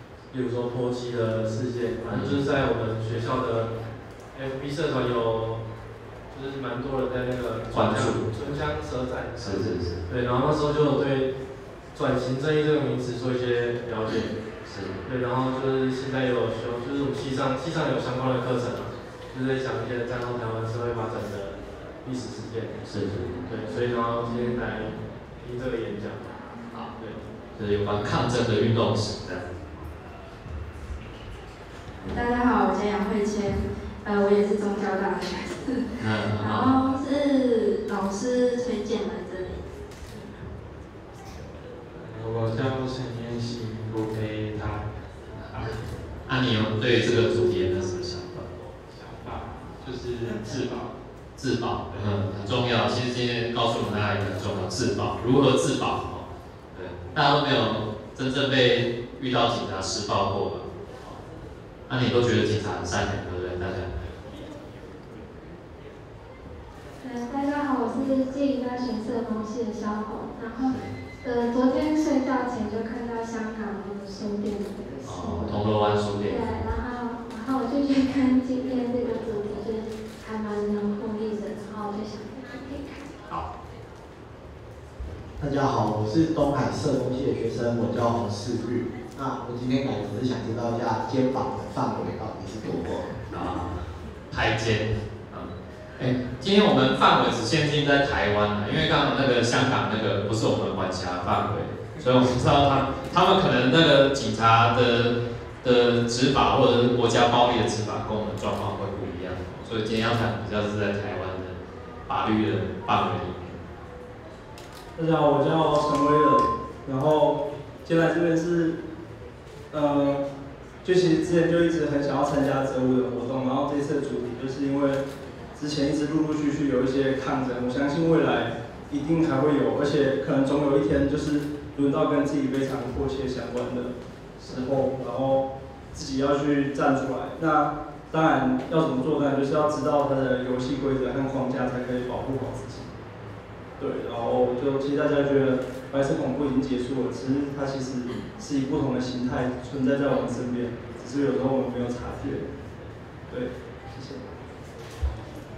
比如说泼漆的事件，反正就是在我们学校的 FB 社团有，就是蛮多人在那个关注唇枪舌战。是是是对，然后那时候就有对转型正义这个名词做一些了解。是，对，然后就是现在有修，就是我们系上系上有相关的课程啊，就是在讲一些战后台湾社会发展的历史事件。是是，对，所以然后今天来听这个演讲。好，对。就是有关抗争的运动史这样。大家好，我叫杨慧谦，呃，我也是宗教大学生，嗯然后是老师推荐来这里我叫陈天心不配他那你有对这个主题有什么想法？想法就是自保自保嗯很重要其实今天告诉我们大家一个很重要自保如何自保对。大家都没有真正被遇到警察施暴过吧那你都觉得警察很善良的呃，大家好，我是暨大学社工系的小红，然后呃，昨天睡觉前就看到香港那个书店的那个新哦，铜锣湾书店对，店。然后然后我就去看今天这个主题，就是还蛮能呼应的，然后我就想可以看。好，大家好，我是东海社工系的学生，我叫洪世玉。那我今天来只是想知道一下肩膀的范围到底是多广？啊，拍肩。哎，今天我们范围只限定在台湾了，因为刚刚那个香港那个不是我们管辖范围，所以我们知道他他们可能那个警察的的执法或者是国家暴力的执法跟我们状况会不一样，所以今天要谈比较是在台湾的法律的范围里面。大家好，我叫陈威仁，然后进来这边是，呃，就其实之前就一直很想要参加植物的活动，然后这次的主题就是因为之前一直陆陆续续有一些抗争，我相信未来一定还会有，而且可能总有一天就是轮到跟自己非常迫切相关的时候，然后自己要去站出来。那当然要怎么做，呢就是要知道它的游戏规则和框架，才可以保护好自己。对，然后就其实大家觉得白色恐怖已经结束了，只是它其实是以不同的形态存在在我们身边，只是有时候我们没有察觉。对，谢谢。